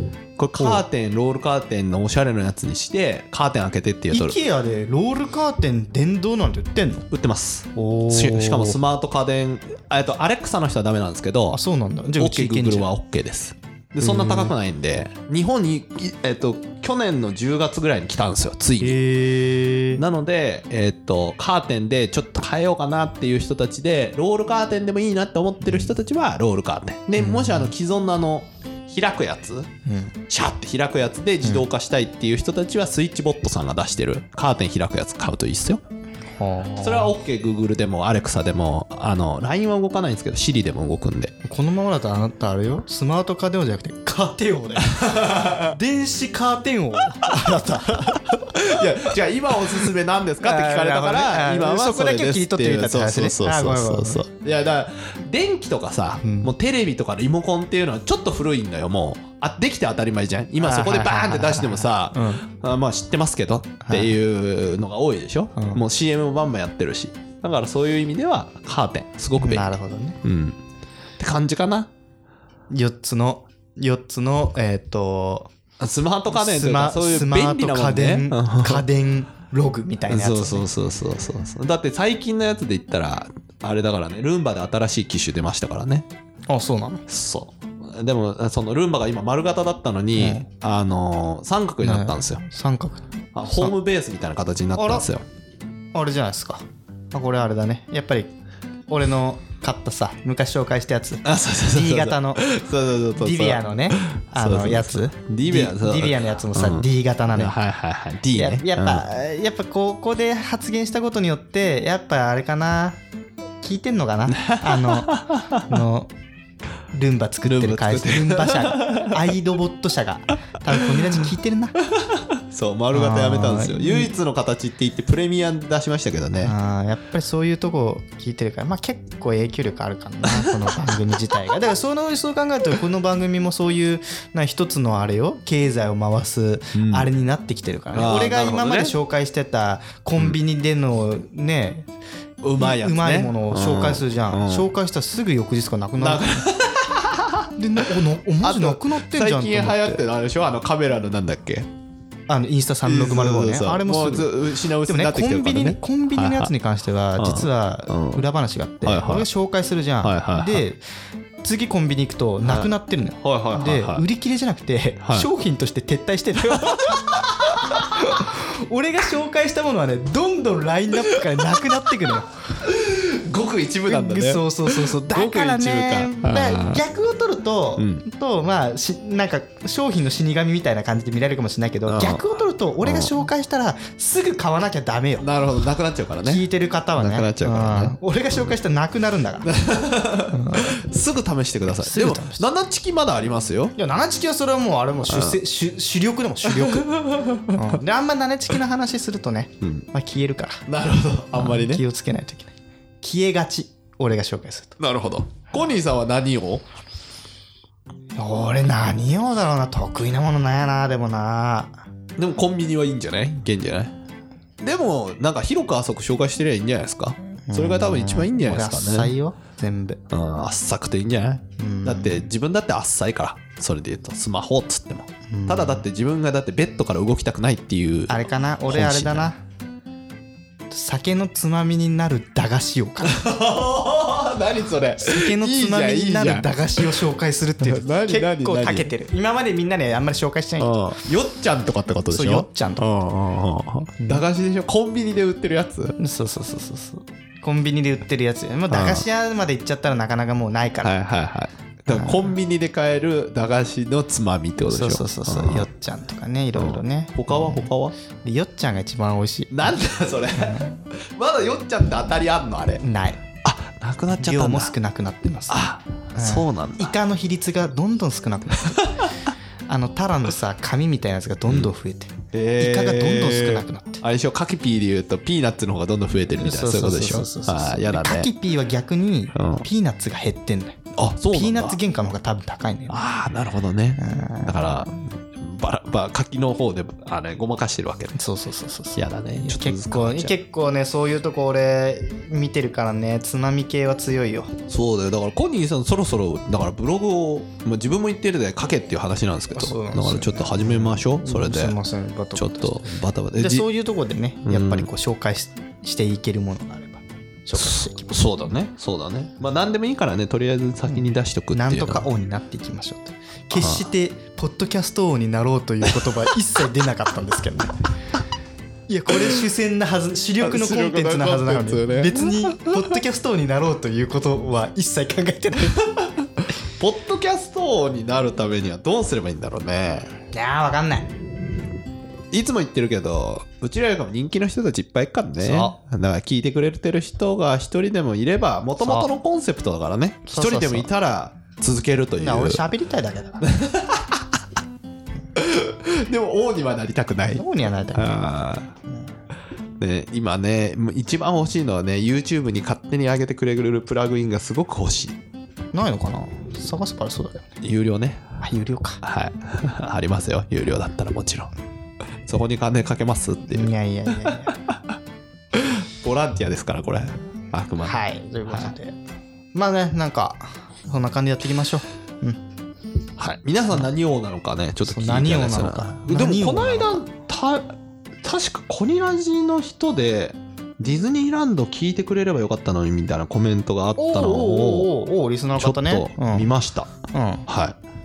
これカーテンロールカーテンのおしゃれなやつにしてカーテン開けてっていうと IKEA でロールカーテン電動なんて売ってんの売ってますおししかもスママート家電えっとアレクサの人はダメなんですけどあそうなんだじゃあうち OK、行けんじ Google ゃんは OK です。で、そんな高くないんで、日本に、いえっと、去年の10月ぐらいに来たんですよ、ついに。へえなので、えっと、カーテンでちょっと変えようかなっていう人たちで、ロールカーテンでもいいなって思ってる人たちは、ロールカーテン。で、もしあの、既存のあの、開くやつ、シャッて開くやつで自動化したいっていう人たちは、スイッチボットさんが出してる、カーテン開くやつ買うといいっすよ。それは OK、Google でも、Alexa でも、あの、LINE は動かないんですけど、Siri でも動くんで。このままだとあなたあれよスマート家電王じゃなくてカーテン 王だよ電子カーテン王あなたいや、じゃあ今おすすめなんですかって聞かれたかあら、ー今はそこだけれです切り取ってみたって話ねそうそうそうそうあーごめんごめんそうそう。いや、だから、電気とかさ、んもうテレビとかリモコンっていうのはちょっと古いんだよ、もう。あ、できて当たり前じゃん。今そこでバーンって出してもさ、あまあ知ってますけどっていうのが多いでしょ。うんもう CM もバンバンやってるし。だからそういう意味では、カーテン、すごく便利な。るほどねうん。って感じかな。 4つの4つのえっ、とスマート家電とスいうかマそういうスマ便利ーなトも家んね電。家電ログみたいなやつ、ね、そうそうそうそうそうそうだって最近のやつで言ったらあれだからねルンバで新しい機種出ましたからねあそうなのそうでもそのルンバが今丸型だったのに、うんあのー三角になったんですよ、三角あホームベースみたいな形になったんですよあれじゃないですかあこれあれだねやっぱり俺の買ったさ昔紹介したやつあ そうそうそうそう D 型のそうそうそうそデうィビアのねあそうそうそのうやつディビアデそうィディビアのやつもさ、うん D 型なのよはいはいはい D やねやっぱ、やっぱここで発言したことによってやっぱあれかな聞いてんの かなあののルンバ作ってる会社ルンバ社アイドボット社が多分このラジ聞いてるなうんそう、丸型やめたんですよ。あー唯一の形って言ってプレミアム出しましたけどね。あーやっぱりそういうとこ聞いてるからまあ結構影響力ある からなこの番組自体がだからそのそう考えるとこの番組もそういうな一つのあれよ経済を回すうんあれになってきてるからね、あー俺が今までなるほど紹介してたコンビニでのね、うまいやつね。うまいものを紹介するじゃん、うん紹介したらすぐ翌日からなくなるでなおなおマジなくなってんじゃ最んと思って近流行ってるあれでしょあのカメラのなんだっけあのインスタ365そねうそうそうあれもすぐず品薄でになもねってきコてるンかビらニね。コンビニのやつに関してははいはい実はうん裏話があっては俺いがはい紹介するじゃはいはいはんいで次コンビニ行くとなくなってるのよはいはいはいではい売り切れじゃなくてはい商品として撤退してる よ俺が紹介したものはねどんどんラインナップからなくなってくのよごく一部なんだね。そうそうそうそうだからねごく一部かだからあー逆を取ると,、うんとまあしなんか商品の死神みたいな感じで見られるかもしれないけうどん逆を取ると俺が紹介したらすぐ買わなきゃダメよなるほど、なくなっちゃうから聞ねい。てる方はねなくなっちゃうからねうん俺が紹介したらなくなるんだからいすぐ試してください。すでぐも試して、七チキまだありますよ。や七チキはそれはもうあれもう主せ主主力でも主 力、うんであんま七チキの話するとね、うんまあ、消えるからなるほど、あんまり気ね。をつけないといけない消えがち俺が紹介するとなるほど。コニーさんは何を俺何をだろうな得意なものなんやなでもなでもコンビニはいいんじゃないいけんじゃないでも、なんか広く浅く紹介してりゃいいんじゃないですか。それが多分一番いいんじゃないで俺すか浅ね。いよ全部うん、浅くていいんじゃないんだって自分だって浅いから、それで言うと、スマホっつっても。ただだって自分がだってベッドから動きたくないっていう。あれかな俺あれだな酒のつまみになる駄菓子をかな 何それ酒のつまみになる駄け菓子を紹介するってい う何結何構何たけてる今までみんなにはあんまり紹介してないよっちゃんとかってことでしょそうよっちゃんとかか駄菓子でしょコンビニで売ってるやつはいそうそうそうそうそうコンビニで売ってるやつもう駄菓子屋まで行っちゃったらなかなかもうないから、はいはいだからコンビニで買える駄菓子のつまみってことでしそょうそうそうそううんよっちゃんとかねいろいろね他は他はでよっちゃんが一番美味しなんだよそ れまだよっちゃんって当たりあんのあれいないあなくなっちゃった量んもだ少なくなってますあんそうなんイだカの比率がどんどん少なくなってる あのタラのさ紙みたいなやつがどんどん増えてる、イカがどんどん少なくなってるあれでしょカキピーで言うとピーナッツの方がどんどん増えてるみたいなそういうことでしょあーやだカねキピーは逆にうんピーナッツが減ってんだよ、あそうなんだピーナッツ原価の方が多分高いんだよねああなるほどねだからバラバ柿の方であれごまかしてるわけねそうそうそうそうそうやだねちょっとず結つ構変わっちゃう結構ねそういうとこ俺見てるからね津波系は強いよそうだよだからコニーさんそろそろだからブログを、まあ、自分も言ってるで書けっていう話なんですけどそうなんですだよかねらちょっと始めましょうそれですいませんバタバタちょっとバタバタでじそういうとこでねやっぱりこう紹介ししていけるものがあれば紹介していきまそうだねそうだねまあ何でもいいからねとりあえず先に出しとくすっていうのなんとか王になっていきましょうと決してポッドキャスト王になろうという言葉は一切出なかったんです けどねいやこれ主戦なはず主力のコンテンツなはずなの主力のコンテンツよねに別にポッドキャスト王になろうということは一切考え てないポッドキャストになるためにはどうすればいいんだろうねいやーわかんないいつも言ってるけど、うちらよりも人気の人たちいっぱいいっからね。そだから聞いてくれてる人が一人でもいれば、もともとのコンセプトだからね。一そうそうそう人でもいたら続けるという。な俺喋りたいだけだからでも王にはなりたくない。王にはなりたいあーね、今ね、もう一番欲しいのはね、YouTube に勝手に上げてくれるプラグインがすごく欲しい。ないのかな探せばありそうだけどね有料ね。あ有料かはい。 ありますよ。有料だったらもちろん。そこに金かけますっていう。いやいやいやいやボランティアですから、これ。あくまで。はいということで、まあねなんかそんな感じでやっていきましょうはい、皆さん何王なのかねちょっと聞いてそう何王なのですかで何も王このな間た確かコニラジの人でディズニーランド聞いてくれればよかったのにみたいなコメントがあったのをおーおーおーおーリスナーちょのっと方ね見ました、うんうんはい